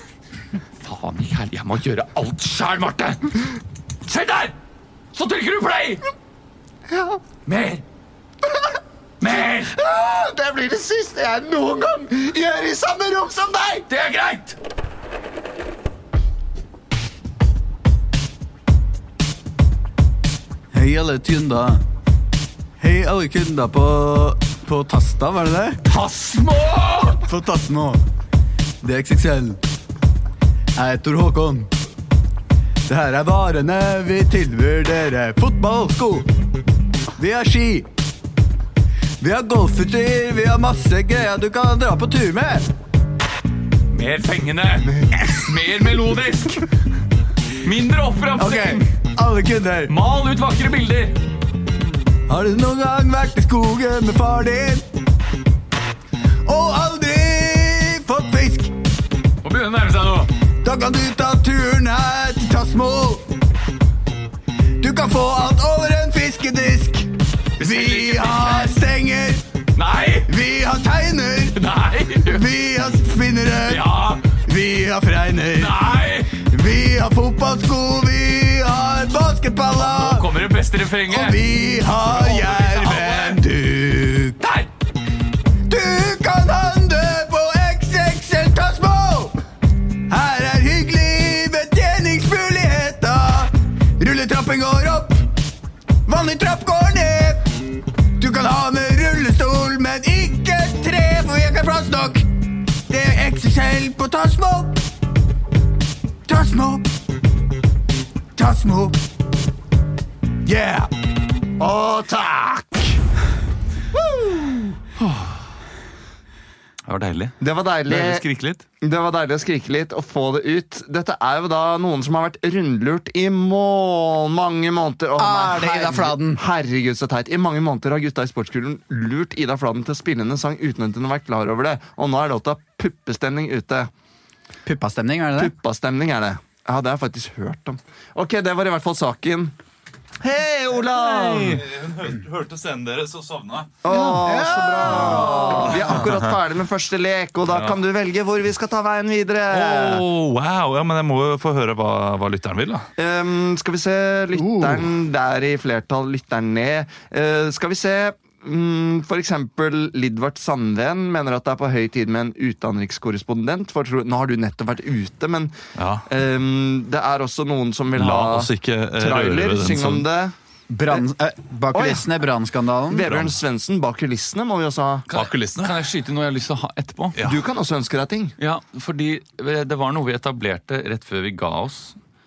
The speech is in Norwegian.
Faen i helvete, jeg må gjøre alt sjæl, Marte! Se der! Så trykker du play! Mer! Mer! Det blir det siste jeg noen gang gjør i samme rom som deg! Det er greit! Hei, alle kunder. Hei, alle kunder på, på Tasta, var det det? Tasmo! På Tasmo. Det er XXL. Jeg heter Håkon. Det her er varene vi tilbyr dere. Fotballsko. Vi har ski. Vi har golfutstyr. Vi har masse greier du kan dra på tur med. Mer fengende! Mer melodisk! Mindre Ok, oppramsing! alle kunder. Mal ut vakre bilder! Har du noen gang vært i skogen med far din? Og aldri fått fisk? Og begynne å nærme seg noe. Da kan du ta turen her til Tasmo. Du kan få alt over en fiskedisk. Vi har stenger, Nei! vi har teiner, Nei! vi har spinnere, Ja! vi har fregner. Nei! Vi har fotballsko, vi har basketballer, Kommer det beste og refrenget? vi har jervenduk. Der! Du kan handle på XXL Tasmo! Her er hyggelige betjeningsmuligheter. Rulletrappen går opp, vanlig trapp går ned. Du kan ha med rullestol, men ikke tre, for vi har ikke plass nok. Det er XXL på Tasmo. Tasmo. Tasmo. Yeah! Å, takk! Ja, var deilig. Det var deilig. Deilig å skrike litt. Det var deilig å skrike litt og få det ut. Dette er jo da noen som har vært rundlurt i må mange måneder. Å, Ah, nei, det er Ida herre- Fladen. Herregud, så teit. I mange måneder har gutta i sportsklubben lurt Ida Fladen til å spille inn en sang uten at hun har vært klar over det. Og nå er låta Puppestemning ute. Puppastemning, er det det? Puppastemning er det. Ja, det har jeg faktisk hørt om. Ok, det var i hvert fall saken. Hei, Olav! Eh, Hørte scenen deres og sovna. Å, så bra! Vi er akkurat ferdig med første lek, og da kan du velge hvor vi skal ta veien videre. Oh, wow, ja, men jeg må jo få høre hva, hva lytteren vil, da. Ehm, skal vi se Oh. lytteren der i flertall, lytteren ned. Eh, skal vi se mm, for eksempel Lidvard Sandven mener at det er på høy tid med en utenrikskorrespondent. For tro, nå har du nettopp vært ute, men Ja. ehm, det er også noen som vil La ha oss ikke eh, røre trailer. ved den Syng om sånn. det. Brann, eh, bak Å, ja. kulissene, brannskandalen. Vebjørn Svendsen bak kulissene må vi også ha. Bak kulissene. Kan jeg skyte inn noe jeg har lyst til å ha etterpå? Ja. Du kan også ønske deg ting. Ja, fordi eh, det var noe vi etablerte rett før vi ga oss,